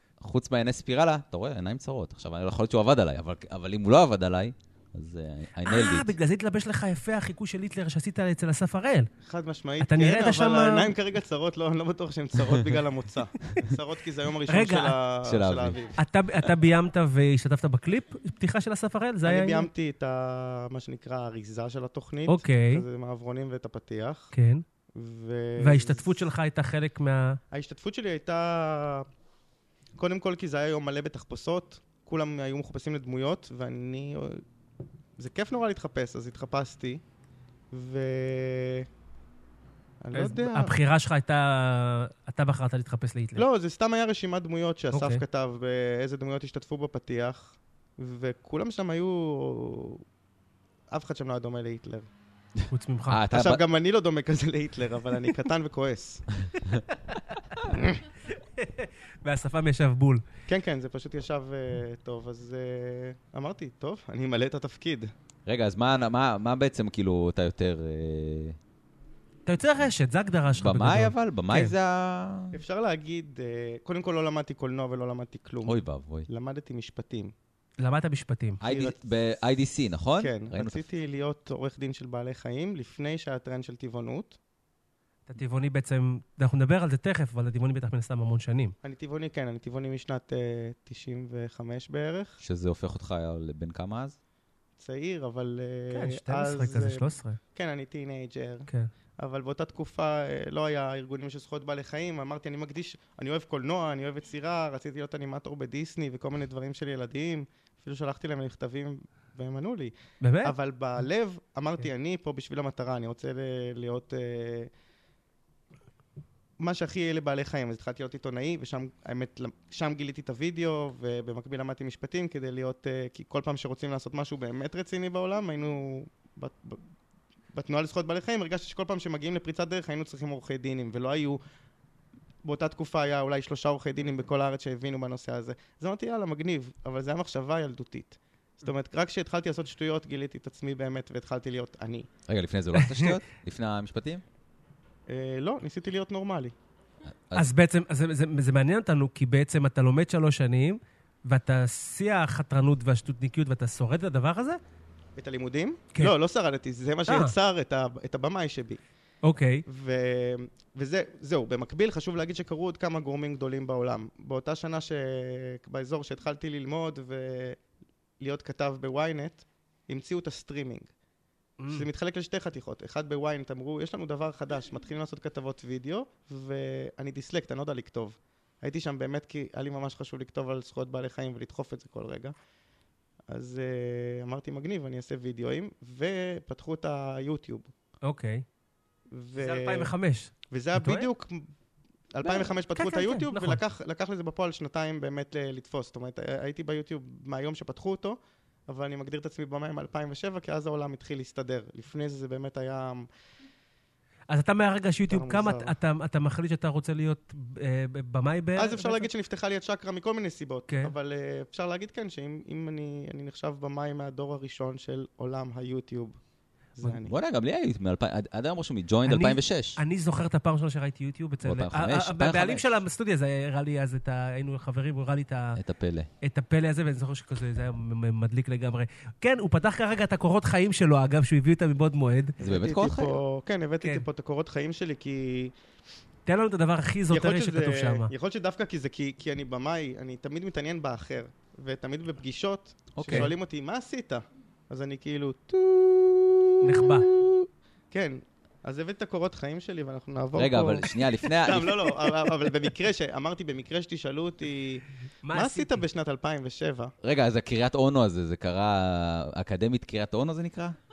חוץ מהעיני ספירלה, אתה רואה, עיניים צרות. עכשיו, אני- לא, יכול להיות שהוא עבד עליי, אבל- אבל אם הוא לא עבד עליי, אז אה, I אה, nailed it. בגלל זה התלבש לך יפה החיקוי של היטלר שעשית אצל אסף הראל. חד משמעית, אתה נראית כן, שמה- אבל העיניים כרגע צרות, לא, אני לא בטוח שהן צרות בגלל המוצא. צרות כי זה היום הראשון רגע, של ה- של של האביב. האביב. אתה אתה ביימת והשתתפת בקליפ פתיחה של אסף הראל? זה היה... אני העניין? ביימתי את ה- מה שנקרא האריזה של התוכנית. אוקיי. כזה מעברונים ואת הפתיח. כן. ו- וההשתתפות שלך הייתה חלק מה... ההשתתפות שלי הייתה, קודם כל כי זה היה יום מלא בתחפושות, כולם היו מחופשים לדמויות, ואני... זה כיף נורא להתחפש, אז התחפשתי, ו... אני לא אז יודע. הבחירה שלך הייתה... אתה בחרת להתחפש להיטלר. לא, זה סתם היה רשימת דמויות שאסף אוקיי. כתב, באיזה דמויות השתתפו בפתיח, וכולם שם היו... אף אחד שם לא היה דומה להיטלר. חוץ ממך. אה, אתה עכשיו, ב- גם אני לא דומה כזה להיטלר, אבל אני קטן וכועס. והשפם ישב בול. כן, כן, זה פשוט ישב אה, טוב, אז אה, אמרתי, טוב, אני אמלא את התפקיד. רגע, אז מה- מה מה בעצם, כאילו, אתה יותר... אה, אתה יוצר רשת, זו ההגדרה שלך בגדול. במאי, אבל? במאי כן. זה ה... אפשר להגיד, אה, קודם כל לא למדתי קולנוע ולא למדתי כלום. אוי ואבוי. למדתי משפטים. למדת משפטים. ID רצ- ב-IDC, נכון? כן, ראינו את רציתי להיות עורך דין של בעלי חיים לפני שהיה טרנד של טבעונות. אתה טבעוני בעצם, אנחנו נדבר על זה תכף, אבל אתה טבעוני בטח מן הסתם המון שנים. אני טבעוני, כן, אני טבעוני משנת אה, 95 בערך. שזה הופך אותך לבן כמה אז? צעיר, אבל אה, כן, אז... 12 כזה, אה, 13. כן, אני טינג'ר. כן. אבל באותה תקופה אה, לא היה ארגונים של זכויות בעלי חיים, אמרתי, אני מקדיש, אני אוהב קולנוע, אני אוהב יצירה, רציתי להיות אנימטור בדיסני וכל מיני דברים של ילדים, אפילו שלחתי להם מכתבים והם ענו לי. באמת? אבל בלב כן. אמרתי, אני פה בשביל המטרה, אני רוצה ל- להיות... אה, מה שהכי יהיה לבעלי חיים, אז התחלתי להיות עיתונאי, ושם, האמת, למ- שם גיליתי את הוידאו, ובמקביל למדתי משפטים כדי להיות, אה, כי כל פעם שרוצים לעשות משהו באמת רציני בעולם, היינו, בת- ב- בתנועה לזכויות בעלי חיים, הרגשתי שכל פעם שמגיעים לפריצת דרך היינו צריכים עורכי דינים, ולא היו, באותה תקופה היה אולי שלושה עורכי דינים בכל הארץ שהבינו בנושא הזה. אז אמרתי, יאללה, מגניב, אבל זו הייתה מחשבה ילדותית. זאת אומרת, רק כשהתחלתי לעשות שטויות, גיליתי את עצמי באמת, והתחלתי להיות אני. רגע, לפני זה לא עשית שטויות? לפני המשפטים? אה, לא, ניסיתי להיות נורמלי. אז בעצם, אז זה- זה- זה מעניין אותנו, כי בעצם אתה לומד שלוש שנים, ואתה שיא החתרנות והשטותניקיות, ואתה שורד את הדבר הזה? את הלימודים? כן. לא, לא שרדתי, זה מה אה. שיצר את, ה, את הבמאי שבי. אוקיי. ו, וזהו, במקביל חשוב להגיד שקרו עוד כמה גורמים גדולים בעולם. באותה שנה ש... באזור שהתחלתי ללמוד ולהיות כתב בוויינט, המציאו את הסטרימינג. Mm. שזה מתחלק לשתי חתיכות. אחד בוויינט אמרו, יש לנו דבר חדש, מתחילים לעשות כתבות וידאו, ואני דיסלקט, אני לא יודע לכתוב. הייתי שם באמת כי היה לי ממש חשוב לכתוב על זכויות בעלי חיים ולדחוף את זה כל רגע. אז uh, אמרתי, מגניב, אני אעשה וידאוים, ופתחו את היוטיוב. אוקיי. ו... זה 2005. וזה היה אתה טועה? בדיוק... 2005 כן, פתחו את כן, כן, היוטיוב, נכון. ולקח לקח לזה בפועל שנתיים באמת ל- לתפוס. זאת אומרת, אה, הייתי ביוטיוב מהיום שפתחו אותו, אבל אני מגדיר את עצמי במאי מ-2007, כי אז העולם התחיל להסתדר. לפני זה זה באמת היה... אז אתה מהרגע שיוטיוב, אתה כמה מוזר. אתה- אתה- אתה מחליט שאתה רוצה להיות אה, במאי כן, בערך? אז אפשר להגיד שנפתחה לי הצ'קרה מכל מיני סיבות, כן. אבל אה, אפשר להגיד כן, שאם אם אני אני נחשב במאי מהדור הראשון של עולם היוטיוב, זה אני. בוא'נה, גם לי היו, מאלפיים- עד- עד היום רשום לי ג'וינד אני- 2006. אני זוכר את הפעם הראשונה שראיתי יוטיוב אצל... 2005, ה- ה- 2005. הבעלים של הסטודיו הזה הראה לי אז את ה... היינו חברים, הוא הראה לי את ה... את הפלא. את הפלא הזה, ואני זוכר שכזה, זה היה מ- מ- מדליק לגמרי. כן, הוא פתח כרגע את הקורות חיים שלו, אגב, שהוא הביא אותם מבעוד מועד. זה הבאתי באמת כוח איתי חיים. פה- כן, הבאתי איתי כן. פה את הקורות חיים שלי, כי... תן לנו את הדבר הכי זוטרי יכול להיות שכתוב שזה- שם. יכול להיות שדווקא כי זה, כי, כי אני במאי, אני תמיד מתעניין באחר, ותמיד בפגישות, אוקיי. ששואלים אותי, מה עשית? אז אני כאילו, טו... נחבא. כן, אז הבאתי את הקורות חיים שלי, ואנחנו נעבור רגע, פה... אבל שנייה, לפני ה... סתם, לא, לא, אבל- אבל במקרה ש... אמרתי, במקרה שתשאלו אותי, מה עשית עשיתי? בשנת 2007? רגע, אז הקריית אונו הזה, זה קרה... אקדמית קריית אונו זה נקרא?